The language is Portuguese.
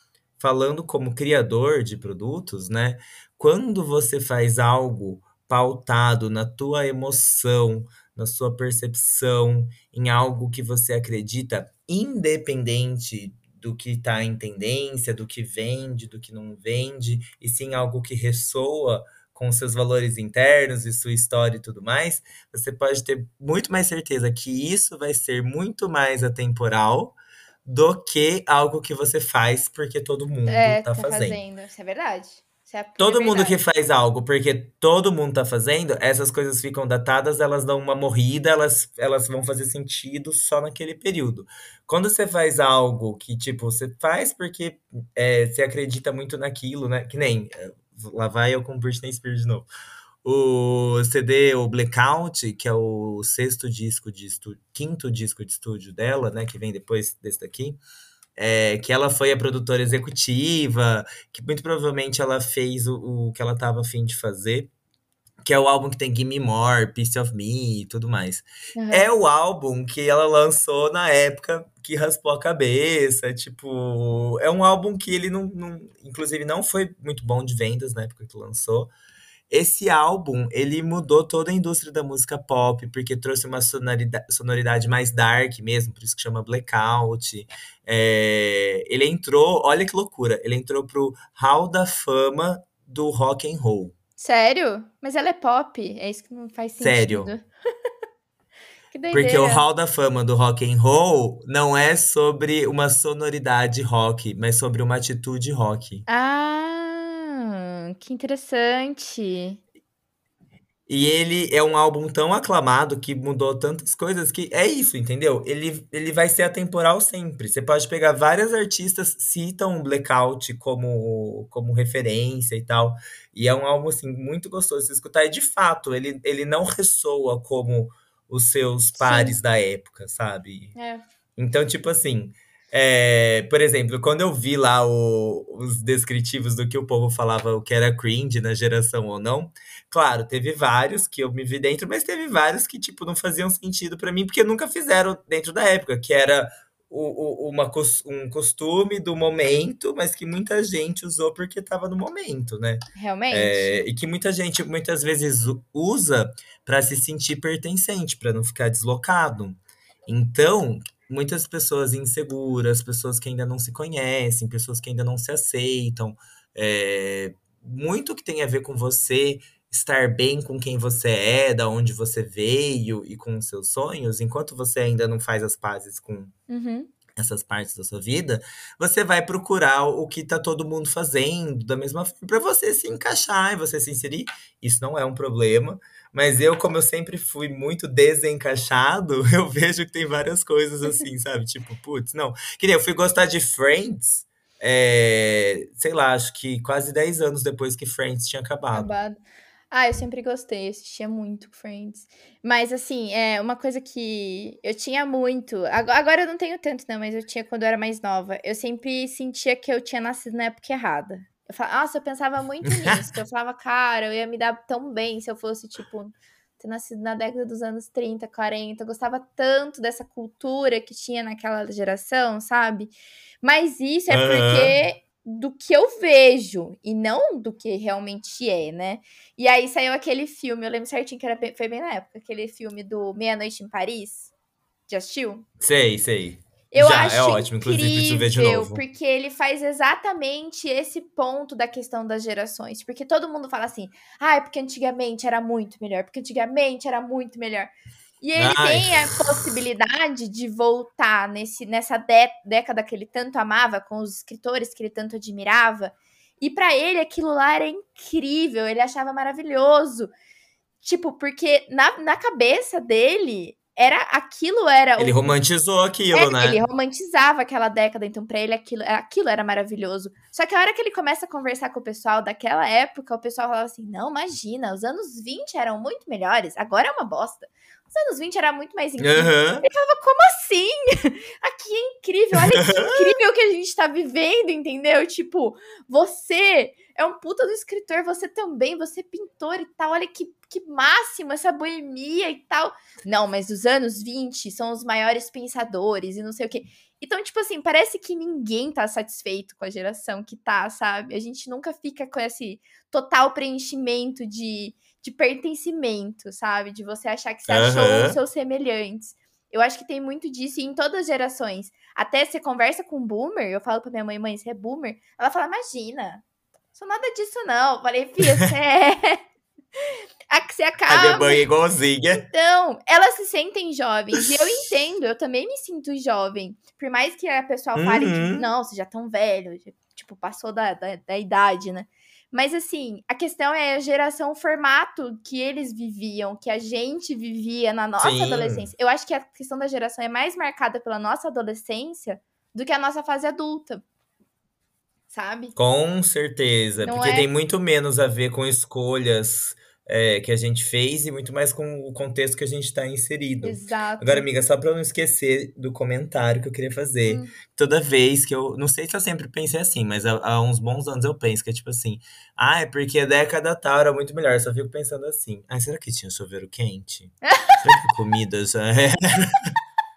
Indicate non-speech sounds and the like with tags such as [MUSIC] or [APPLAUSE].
falando como criador de produtos, né? Quando você faz algo pautado na tua emoção, na sua percepção, em algo que você acredita, independente do que está em tendência, do que vende, do que não vende, e sim algo que ressoa com seus valores internos e sua história e tudo mais, você pode ter muito mais certeza que isso vai ser muito mais atemporal do que algo que você faz porque todo mundo É, tá tá fazendo. fazendo. Isso é verdade. Isso é Todo mundo que faz algo porque todo mundo tá fazendo, essas coisas ficam datadas, elas dão uma morrida, elas, elas vão fazer sentido só naquele período. Quando você faz algo que, tipo, você faz porque é, você acredita muito naquilo, né? Que nem. é, Lá vai eu com Britney Spears de novo. O CD, o Blackout, que é o sexto disco de estúdio, quinto disco de estúdio dela, né? Que vem depois desse daqui. É, que ela foi a produtora executiva, que muito provavelmente ela fez o, o que ela estava afim de fazer, que é o álbum que tem Gimme More, Piece of Me e tudo mais. Uhum. É o álbum que ela lançou na época que raspou a cabeça, tipo, é um álbum que ele não, não inclusive não foi muito bom de vendas na época que lançou. Esse álbum, ele mudou toda a indústria da música pop, porque trouxe uma sonoridade, sonoridade mais dark mesmo, por isso que chama Blackout. É, ele entrou, olha que loucura, ele entrou pro Hall da Fama do rock and roll. Sério? Mas ela é pop. É isso que não faz sentido. Sério. [LAUGHS] Porque o Hall da Fama do rock and roll não é sobre uma sonoridade rock, mas sobre uma atitude rock. Ah, que interessante. E ele é um álbum tão aclamado que mudou tantas coisas que é isso, entendeu? Ele, ele vai ser atemporal sempre. Você pode pegar várias artistas, citam o Blackout como, como referência e tal. E é um álbum, assim, muito gostoso de escutar. E, de fato, ele, ele não ressoa como os seus pares Sim. da época, sabe? É. Então, tipo assim, é, por exemplo, quando eu vi lá o- os descritivos do que o povo falava, o que era cringe na geração ou não, claro, teve vários que eu me vi dentro, mas teve vários que, tipo, não faziam sentido pra mim, porque nunca fizeram dentro da época, que era o- o- uma, um costume do momento, mas que muita gente usou porque tava no momento, né? Realmente. É, e que muita gente muitas vezes usa para se sentir pertencente, para não ficar deslocado. Então, muitas pessoas inseguras, pessoas que ainda não se conhecem, pessoas que ainda não se aceitam, é, muito que tem a ver com você estar bem com quem você é, da onde você veio e com os seus sonhos, enquanto você ainda não faz as pazes com Uhum. essas partes da sua vida, você vai procurar o que tá todo mundo fazendo da mesma forma para você se encaixar e você se inserir. Isso não é um problema, mas eu, como eu sempre fui muito desencaixado, [LAUGHS] eu vejo que tem várias coisas assim, sabe? Tipo, putz, não. Que nem eu fui gostar de Friends, é, sei lá, acho que quase 10 anos depois que Friends tinha acabado. Acabado. Ah, eu sempre gostei, assistia muito Friends. Mas, assim, é uma coisa que eu tinha muito. ago- Agora eu não tenho tanto, não, mas eu tinha quando eu era mais nova. Eu sempre sentia que eu tinha nascido na época errada. Eu falava, nossa, eu pensava muito [LAUGHS] nisso. Eu falava, cara, eu ia me dar tão bem se eu fosse, tipo, ter nascido na década dos anos 30, 40. Eu gostava tanto dessa cultura que tinha naquela geração, sabe? Mas isso é porque do que eu vejo e não do que realmente é, né? E aí saiu aquele filme, eu lembro certinho que era bem- foi bem na época, aquele filme do Meia-Noite em Paris. Já assistiu? Sei, sei. Eu Já, é acho é ótimo, inclusive, preciso ver de incrível, novo. porque ele faz exatamente esse ponto da questão das gerações. Porque todo mundo fala assim, ah, é porque antigamente era muito melhor, porque antigamente era muito melhor. E ele Ai. tem a possibilidade de voltar nesse, nessa dé- década que ele tanto amava, com os escritores que ele tanto admirava. E pra ele aquilo lá era incrível, ele achava maravilhoso. Tipo, porque na, na cabeça dele, era aquilo era Ele o, romantizou aquilo, é, né? Ele romantizava aquela década, então pra ele aquilo, aquilo era maravilhoso. Só que a hora que ele começa a conversar com o pessoal daquela época, o pessoal falava assim: não, imagina, os anos 20 eram muito melhores, agora é uma bosta. Os anos 20 era muito mais incrível. Aham. Como assim? [LAUGHS] Aqui é incrível, olha que [LAUGHS] incrível que a gente tá vivendo, entendeu? Tipo, você é um puta do escritor, você também, você é pintor e tal, olha que, que máximo essa boemia e tal. Não, mas os anos 20 são os maiores pensadores e não sei o quê. Então, tipo assim, parece que ninguém tá satisfeito com a geração que tá, sabe? A gente nunca fica com esse total preenchimento de, de pertencimento, sabe? De você achar que você achou Aham. os seus semelhantes. Eu acho que tem muito disso em todas as gerações. Até você conversa com um boomer, eu falo pra minha mãe, mãe, você é boomer? Ela fala, imagina, sou nada disso não. Eu falei, filha, você é... [LAUGHS] A que você A minha acaba... mãe é igualzinha. Então, elas se sentem jovens. E eu entendo, eu também me sinto jovem. Por mais que a pessoa fale que, Uhum. não, você já tão velho, tipo, passou da, da, da idade, né? Mas assim, a questão é a geração, o formato que eles viviam, que a gente vivia na nossa Sim. adolescência. Eu acho que a questão da geração é mais marcada pela nossa adolescência do que a nossa fase adulta. Sabe? Com certeza. Não porque é? tem muito menos a ver com escolhas é, que a gente fez e muito mais com o contexto que a gente está inserido. Exato. Agora, amiga, só pra eu não esquecer do comentário que eu queria fazer. Hum. Toda vez que eu. Não sei se eu sempre pensei assim, mas há, há uns bons anos eu penso que é tipo assim. Ah, é porque a década tal era muito melhor. Eu só fico pensando assim. Ah, será que tinha chuveiro quente? será que comida já era.